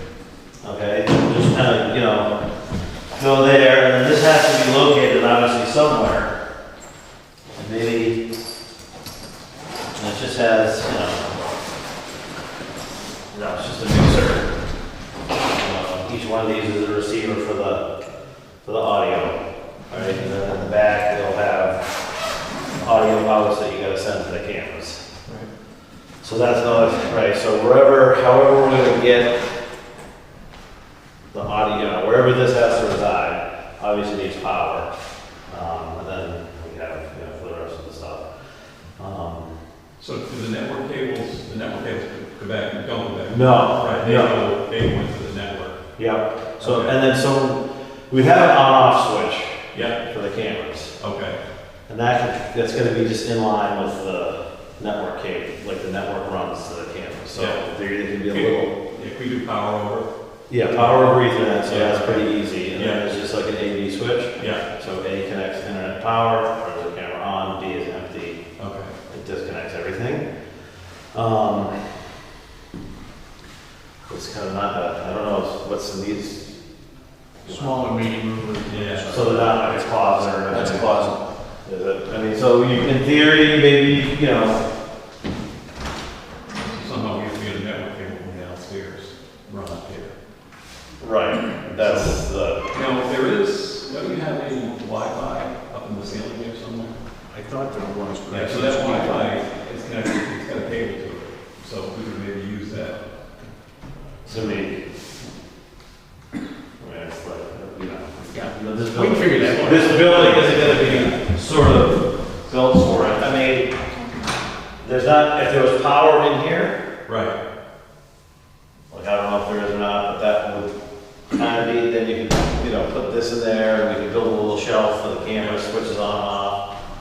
okay? Just kind of, you know, go there, and this has to be located obviously somewhere. And Maybe, and it just has, you know, no, it's just a mixer. You know, Each one of these is a receiver for the, for the audio, all right? And then in the back, they'll have audio outlets that you gotta send to the cameras. right. So that's not, right, so wherever, however we're gonna get the audio, wherever this has to reside, obviously needs power. Um, and then we have, you know, for the rest of the stuff. Um, So do the network cables, the network cables go back and don't go back? No, Right, they no, go, they went to the network. yep, so, and then so, we have an on-off switch Yeah, for the cameras. okay, And that, that's gonna be just in line with the network cable, like the network runs to the camera, so Yeah. there could be a little if we do power over, Yeah, power over Ethernet, so Yeah. that's pretty easy. And Yeah. then it's just like an A B switch. yeah, So A connects internet power, turns the camera on, B is empty, okay. it disconnects everything. Um, it's kind of not that, I don't know what's in these. Small and medium room. Yeah. So they're not like a closet or That's a anything. closet. Is it? I mean, so you, in theory, maybe, you know, Somehow we have to get a network cable from downstairs, run up here. right, that's the, Now, if there is, don't you have any Wi-Fi up in the ceiling here somewhere? I thought there was, but. I Yeah, so can't that speak to Wi-Fi it. is connected, it's got a cable to it, so we could maybe use that. to me. I mean, it's like, you know. Yeah. This We can building figure that one. out. This building isn't gonna be sort of built for it. I mean, there's not, if there was power in here, Right, like, I don't know if there is or not, but that would kind of be, then you could, you know, put this in there, and we could build a little shelf for the camera, switches on and off.